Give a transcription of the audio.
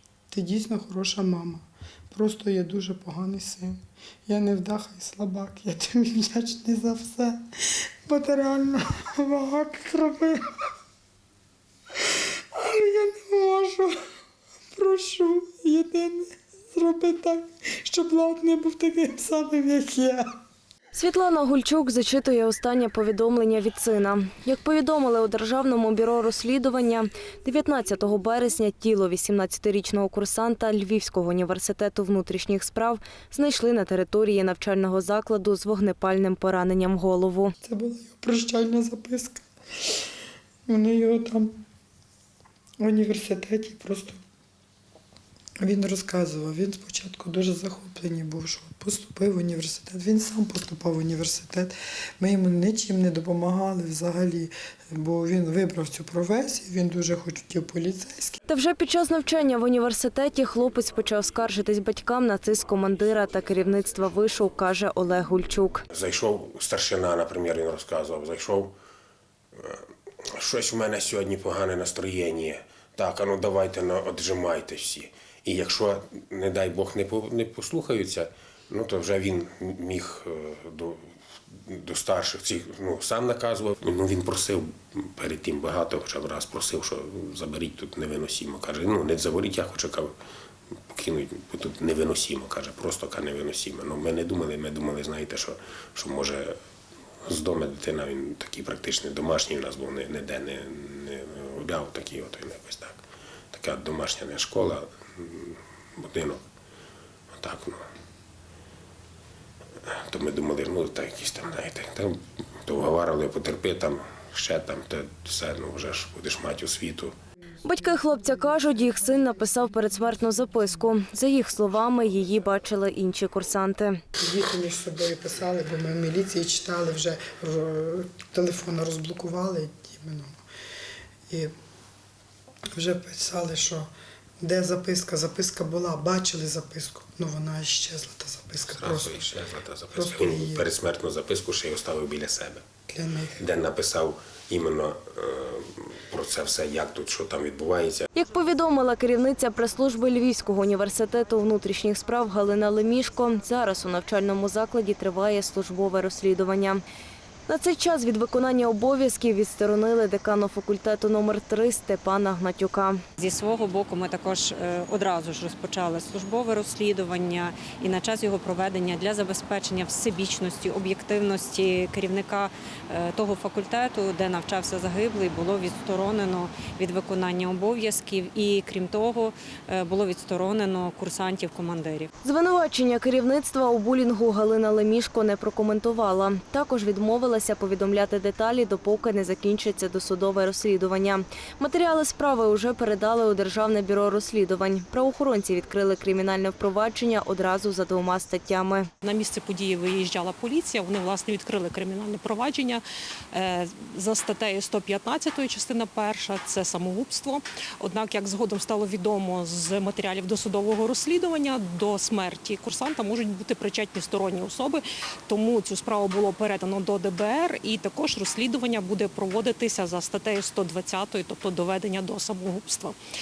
Ти дійсно хороша мама. Просто я дуже поганий син. Я не вдаха і слабак. Я тобі вдячний за все. Бо ти реально багато зробив. Але я не можу. Прошу, єдине, зроби так, щоб Влад не був таким самим, як я. Світлана Гульчук зачитує останнє повідомлення від сина. Як повідомили у Державному бюро розслідування, 19 березня тіло 18-річного курсанта Львівського університету внутрішніх справ знайшли на території навчального закладу з вогнепальним пораненням голову. Це була його прощальна записка. Вони його там в університеті просто. Він розказував, він спочатку дуже захоплений був, що поступив в університет. Він сам поступав в університет. Ми йому нічим не допомагали взагалі, бо він вибрав цю професію, він дуже хотів поліцейський. Та вже під час навчання в університеті хлопець почав скаржитись батькам на циск командира та керівництва вишу, каже Олег Гульчук. Зайшов старшина, наприклад, він розказував, зайшов. е, Щось в мене сьогодні погане настроєння. Так, а ну давайте ну, отжимайте всі. І якщо, не дай Бог, не послухаються, ну то вже він міг е, до, до старших цих ну, сам наказував. Ну він просив перед тим багато, хоча б раз просив, що заберіть тут невиносимо. Каже, ну не заберіть, я хочу покинуть, бо тут невиносимо, каже, просто каже, невиносимо. Ну ми не думали, ми думали, знаєте, що, що може з дому дитина він такий практично домашній у нас був, не- ніде не, не гуляв, такий от якось так. Така домашня не школа, будинок. Отак, ну. То ми думали, ну так якісь там, знаєте, там то потерпи там, ще там, те все, ну вже ж будеш мати освіту. Батьки хлопця кажуть, їх син написав передсмертну записку. За їх словами, її бачили інші курсанти. Діти між собою писали, бо ми в міліції читали, вже телефон розблокували. І вже писали, що де записка, записка була, бачили записку, ну вона щезла, та записка Зразу просто іщезла та записка. просто Він її- передсмертну записку ще й оставив біля себе, для них. де написав іменно е, про це все, як тут, що там відбувається. Як повідомила керівниця прес-служби Львівського університету внутрішніх справ Галина Лемішко, зараз у навчальному закладі триває службове розслідування. На цей час від виконання обов'язків відсторонили декану факультету номер 3 Степана Гнатюка. Зі свого боку, ми також е, одразу ж розпочали службове розслідування і на час його проведення для забезпечення всебічності, об'єктивності керівника е, того факультету, де навчався загиблий, було відсторонено від виконання обов'язків, і крім того, е, було відсторонено курсантів-командирів. Звинувачення керівництва у булінгу Галина Лемішко не прокоментувала. Також відмовилася повідомляти деталі, допоки не закінчиться досудове розслідування. Матеріали справи вже передали у Державне бюро розслідувань. Правоохоронці відкрили кримінальне впровадження одразу за двома статтями. На місце події виїжджала поліція. Вони власне відкрили кримінальне провадження е, за статтею 115, частина перша це самогубство. Однак, як згодом стало відомо з матеріалів досудового розслідування, до смерті курсанта можуть бути причетні сторонні особи. Тому цю справу було передано до ДБР, і також розслідування буде проводитися за статтею 120, тобто доведення до самогубства.